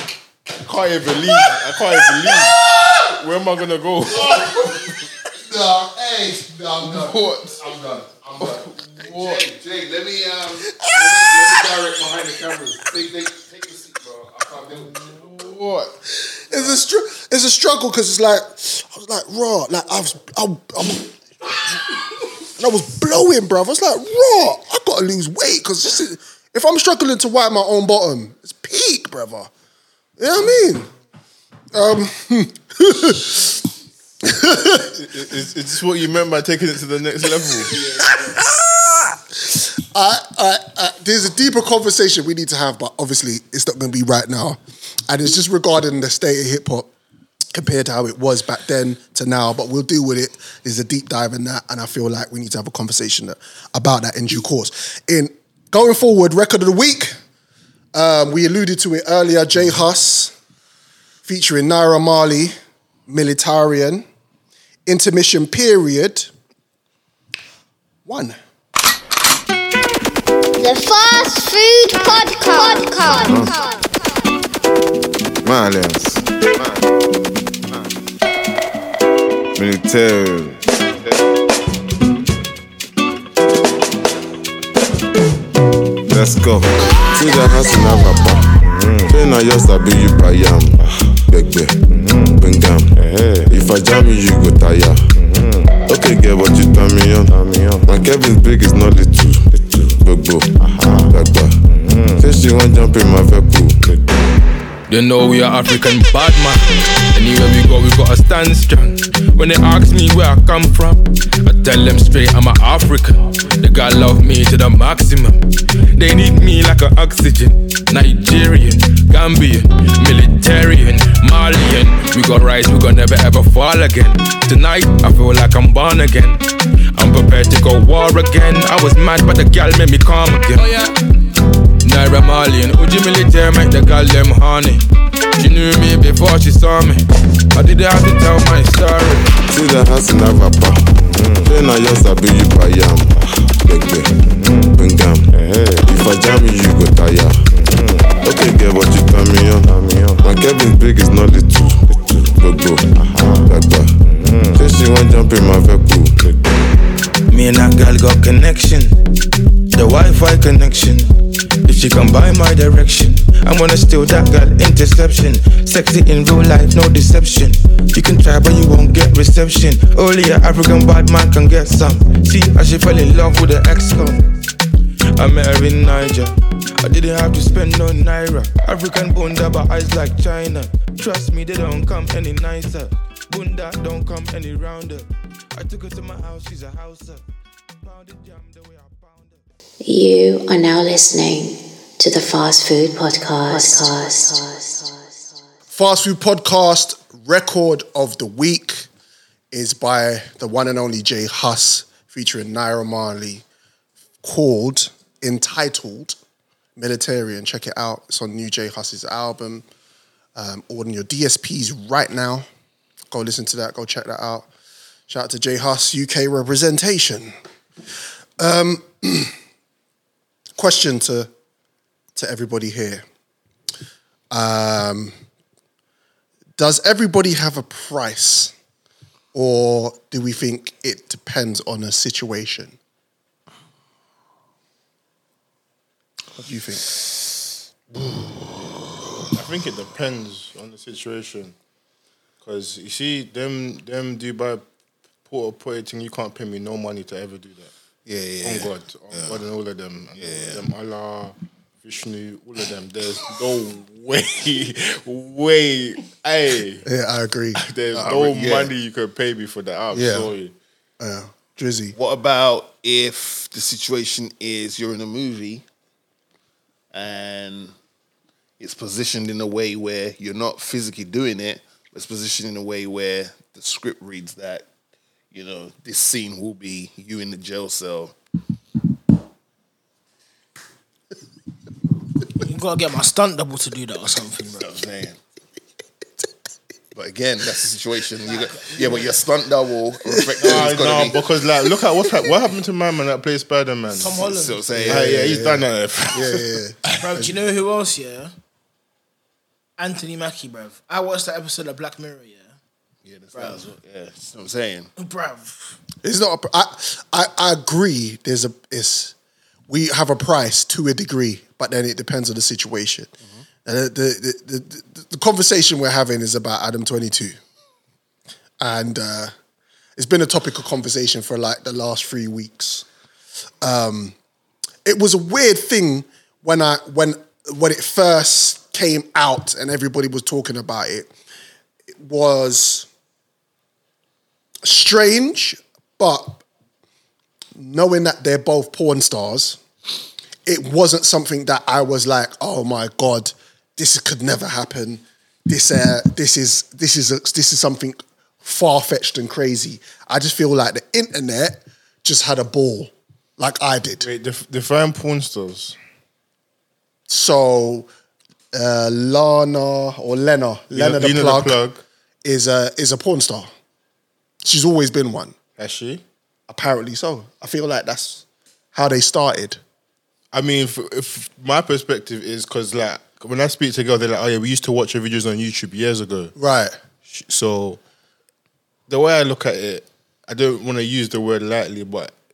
I can't even believe. I can't even believe. Where am I gonna go? No, hey, no, no. What? I'm done. I'm done. Oh, What? Jay, Jay, let me um, let me, let me direct behind the cameras. Take, take, take your seat, bro. I can't deal with it. What? It's a str- it's a struggle because it's like I was like raw, like I was I, I'm, and I was blowing, bro. I was like raw. I gotta lose weight because this is If I'm struggling to wipe my own bottom, it's peak, brother. You know what I mean? Um, It's, it's what you meant by taking it to the next level. I, I, I, uh, there's a deeper conversation we need to have, but obviously it's not going to be right now. And it's just regarding the state of hip hop compared to how it was back then to now, but we'll deal with it. There's a deep dive in that, and I feel like we need to have a conversation that- about that in due course. In going forward, record of the week, um, we alluded to it earlier. Jay Huss featuring Naira Marley, Militarian, intermission period one. The Fast Food Podcast. Malians. Military. Let's go. See the house in Avapa. Then I just a big you by yam. Begbe. Bengam. If I jam you, you go tire. Okay, get what you turn me on. And Kevin's big is not little. Gbogbo. Gbagba. Say she want jump in my vehicle. You know we are African bad man. Anywhere we go, we gotta stand strong. When they ask me where I come from, I tell them straight I'm a African. They gotta love me to the maximum. They need me like an oxygen. Nigerian, Gambian, Militarian, Malian. We gon' rise, we gon' never ever fall again. Tonight I feel like I'm born again. I'm prepared to go war again. I was mad, but the gal made me calm again. Oh yeah. Naira Marley and Uji Military make the girl them honey. She knew me before she saw me. I didn't have to tell my story. See the house in Avapa. Then I just a big you by yam. Begbe. Bengam. If I jam you, you go tire. Okay, get what you turn me on. My Kevin's big is not little. Gbogbo. Gbagba. Say she want jump in my vehicle. Me and that girl got connection, the Wi-Fi connection. If she come by my direction, I'm gonna steal that girl interception. Sexy in real life, no deception. You can try, but you won't get reception. Only an African bad man can get some. See, I she fell in love with an ex con. I met her in Niger. I didn't have to spend no naira. African bunda, but eyes like China. Trust me, they don't come any nicer. Bunda don't come any rounder. I took her to my house, she's a houser. You are now listening to the Fast Food Podcast. Fast Food Podcast record of the week is by the one and only Jay Huss featuring Naira Marley called entitled Militarian. Check it out. It's on New Jay Huss's album. Um, ordering your DSPs right now. Go listen to that. Go check that out. Shout out to Jay Huss, UK representation. Um, question to to everybody here. Um, does everybody have a price, or do we think it depends on a situation? What do you think? I think it depends on the situation. Because you see, them them Dubai porter potty thing, you can't pay me no money to ever do that. Yeah, yeah, On yeah. God, on God, and all of them, and them Allah, Vishnu, all of them. There's no way, way, hey. Yeah, I agree. There's I no agree, yeah. money you could pay me for that. I'm Yeah. sorry. Yeah, Uh, Drizzy. What about if the situation is you're in a movie and it's positioned in a way where you're not physically doing it, but it's positioned in a way where the script reads that, you know, this scene will be you in the jail cell. You gotta get my stunt double to do that or something, bro. Man. But again, that's the situation. You got, yeah, but your stunt double reflected Nah, is gonna nah, be. because like, look at what's hap- what happened to my man that plays Spider Man. Tom Holland. So I'm yeah, saying, yeah, he's yeah. done that. Bro, do you know who else, yeah? Anthony Mackie, bruv. I watched that episode of Black Mirror, yeah. Yeah, that's, that was, yeah, that's what I'm saying. Bruv. It's not. A, I, I I agree. There's a. It's we have a price to a degree, but then it depends on the situation. And the, the, the, the the conversation we're having is about Adam Twenty Two, and uh, it's been a topic of conversation for like the last three weeks. Um, it was a weird thing when I when when it first came out and everybody was talking about it, it was strange, but knowing that they're both porn stars, it wasn't something that I was like, oh my god, this could never happen. This uh, this is this is a, this is something far fetched and crazy. I just feel like the internet just had a ball, like I did. Wait, def- define porn stars. So, uh, Lana or Lena, Lena the, Lena the plug, Plug. is a is a porn star. She's always been one. Has she? Apparently so. I feel like that's how they started. I mean, if, if my perspective is because like when I speak to girls, they're like, "Oh yeah, we used to watch your videos on YouTube years ago." Right. So the way I look at it, I don't want to use the word lightly, but